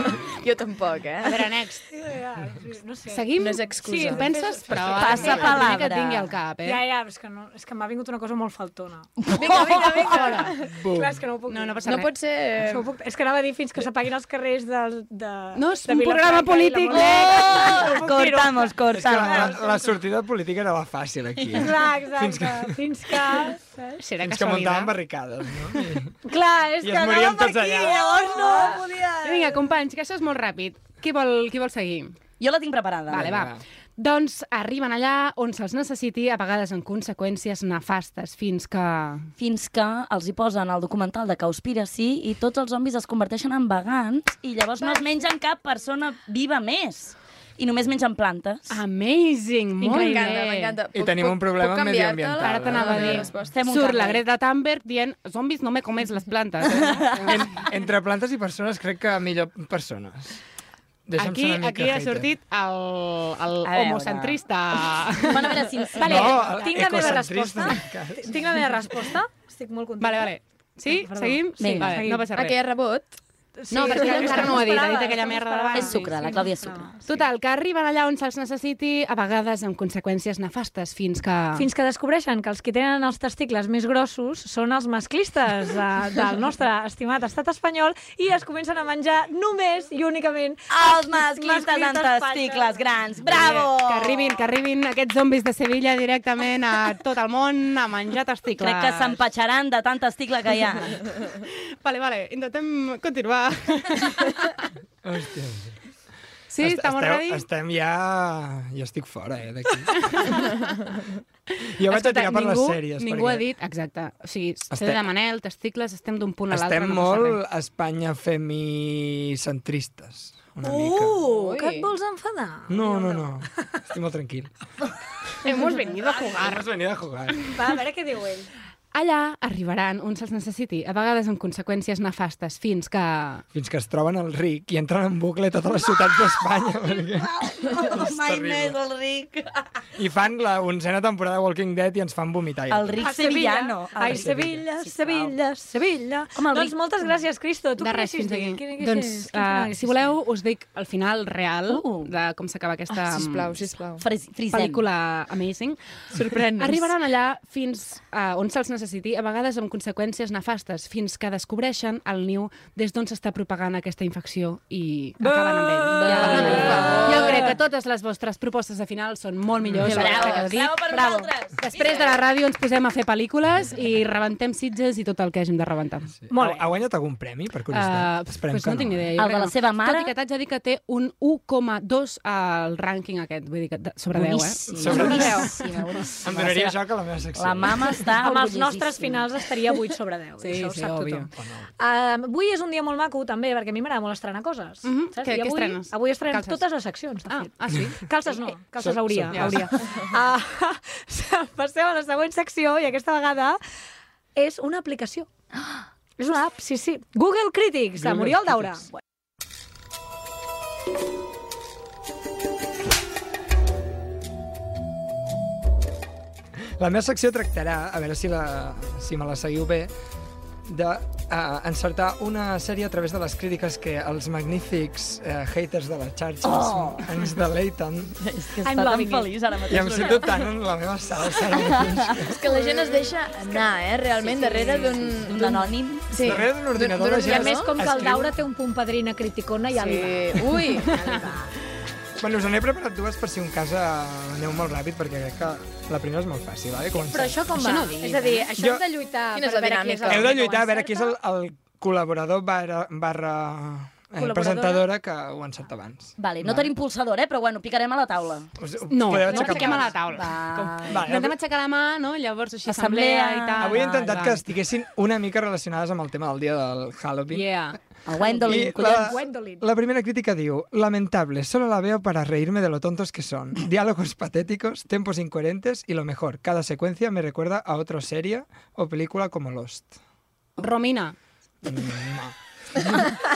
Jo tampoc, eh? veure, next. No sé. Seguim? No és excusa. Sí, ho penses, però... Passa el primer Que palabra. et vingui al cap, eh? Ja, ja, però és que, no, és que m'ha vingut una cosa molt faltona. Vinga, vinga, vinga. Clar, és que no ho puc No, no passa No res. Eh. pot ser... eh, Això ho puc... És que anava a dir fins que s'apaguin els carrers de... de No és de un Vilafranca i programa la polític, Mollerussa. No puc dir-ho. cortamos, És que la, cortamos. la, la sortida política era la fàcil, aquí. Clar, exacte. Fins que... Fins que... Serà Fins que muntaven barricades, no? Clar, és I que es morien anava per tots aquí, allà. llavors no podia... Vinga, companys, que això és molt ràpid. Qui vol, qui vol seguir? Jo la tinc preparada. Vale, va. Doncs arriben allà on se'ls necessiti, a vegades en conseqüències nefastes, fins que... Fins que els hi posen el documental de Causpiracy i tots els zombis es converteixen en vegans i llavors no es mengen cap persona viva més. I només mengen plantes. Amazing! Molt M'encanta, bé. m'encanta. I tenim un problema medioambiental. Ara t'anava a dir. Resposta. Surt la Greta Thunberg dient zombis no me comes les plantes. Eh? En, entre plantes i persones, crec que millor persones. Deixa'm aquí ser una mica aquí ha hater. sortit el, el A veure. homocentrista. Bueno, a veure, si... Sí. Vale, No, tinc la meva ecocentrista, resposta. Tinc la meva resposta. Estic molt contenta. Vale, vale. Sí, Perdó. seguim? Sí, Ah, Vinga. vale, Seguim. no passa res. Aquell rebot. No, Sí, però és que sí, encara sí, no ho ha dit, ha esperava, dit aquella merda d'abans. És sucre, la Clàudia és sucre. Total, que arriben allà on se'ls necessiti, a vegades amb conseqüències nefastes, fins que... Fins que descobreixen que els que tenen els testicles més grossos són els masclistes eh, del nostre estimat estat espanyol i es comencen a menjar només i únicament Els masclistes amb testicles grans. Bravo! Que arribin, que arribin aquests zombis de Sevilla directament a tot el món a menjar testicles. Crec que s'empatxaran de tant testicle que hi ha. Vale, vale, intentem continuar. Hòstia. Sí, Est- estamos esteu- ready? Estem ja... Jo estic fora, eh, d'aquí. jo vaig a Escolta, tirar per ningú, les sèries. Ningú perquè ha dit, exacte, o sigui, estem... Estem- de Manel, testicles, estem d'un punt a l'altre. Estem no passa molt res. a Espanya femicentristes, una mica. Uh, Ui. que et vols enfadar? No, no, no. Estic molt tranquil. Hemos venido a jugar. eh? Has venido a jugar. Va, a veure què diu ell. Allà arribaran on se'ls necessiti, a vegades amb conseqüències nefastes, fins que... Fins que es troben el ric i entren en bucle a totes les ciutats d'Espanya. perquè- És Mai terrible. més el ric. I fan la onzena temporada de Walking Dead i ens fan vomitar. El ric A Sevilla. sevillano. El Ai, ric. Sevilla, sisplau. Sevilla, Sevilla. Home, el Doncs ric- moltes gràcies, Cristo. Tu de què eh, res, fins hiciste? aquí. Quin- quin- Doncs, quin- quin uh, final si voleu, us dic el final real Uh. de com s'acaba aquesta Ah, mm, sisplau, sisplau. Fris- Frisem. pel·lícula amazing. Sorprèn-nos. Arribaran allà fins uh, on se'ls necessiti, a vegades amb conseqüències nefastes, fins que descobreixen el niu des d'on s'està propagant aquesta infecció i acaben amb ell. Ah. Jo crec que totes les vostres propostes de final són molt millors. Bravo, aquesta que heu dit. bravo per vosaltres. Després de la ràdio ens posem a fer pel·lícules i rebentem sitges i tot el que hàgim de rebentar. Sí. Molt bé. Ha, ha guanyat algun premi, per Uh, curiositat? Esperem pues que no, tinc ni idea. jo El de crec la que no. seva mare? Tot i que t'haig de dir que té un 1,2 al rànquing aquest, vull dir que de- sobre 10, eh? Boníssima, Sobre deu. boníssima, boníssima. Em donaria La seva- això que la meva secció. La mama està Ah, amb els nostres orgullosíssima. finals estaria 8 sobre 10. Sí, això ho sí, sap òbvio. tothom. Uh, avui és un dia molt maco, també, perquè a mi m'agrada molt estrenar coses. Mhm. saps? I Què- què avui, estrenes? Avui estrenem Calces. totes les seccions, de Ah, fet. ah, sí? Calces no, calces Sor- hauria. sorpresa. hauria. Uh, passem a la següent secció, i aquesta vegada és una aplicació. És una app, sí, sí. Google Critics, amb Google Oriol Daura. Critics. La meva secció tractarà, a veure si, la, si me la seguiu bé, d'encertar una sèrie a través de les crítiques que els magnífics eh, haters de les xarxes Oh. ens deleiten. És que I'm està tan loving it. feliç ara mateix. I em sento tant en la meva salsa. ara mateix. És que la gent es deixa anar, eh, realment, darrere d'un... Un d'un- anònim. Sí. Darrere d'un ordinador la I a gent més, com que el escriu- Daura té un punt padrina criticona, ja li va. Sí. Ui! Bueno, us n'he preparat dues per si un cas eh, aneu molt ràpid, perquè crec que la primera és molt fàcil, eh, vale? Comencem. Però això com va? és a dir, això Jo- hem de lluitar Quina és la per veure qui és dinàmica? el Heu de que ho lluitar a veure qui és encerta. el, el col·laborador barra, barra eh, Col·laboradora? presentadora que ho encerta abans. Vale, no tenim pulsador, eh? però bueno, picarem a la taula. Us, us No, podeu no aixecar fiquem a mans. la taula. Va. Vale, Intentem aixecar la mà, no? Llavors així assemblea, Assemblea. i tal. Ah, Avui he Vale, intentat vale. que estiguessin una mica relacionades amb el tema del dia del Halloween. Yeah. El Wendolin, I collons. Gwendolyn. la primera crítica diu Lamentable, solo la veo para reírme de lo tontos que son. Diálogos patéticos, tempos incoherentes y lo mejor, cada secuencia me recuerda a otra serie o película como Lost. Mm, Romina.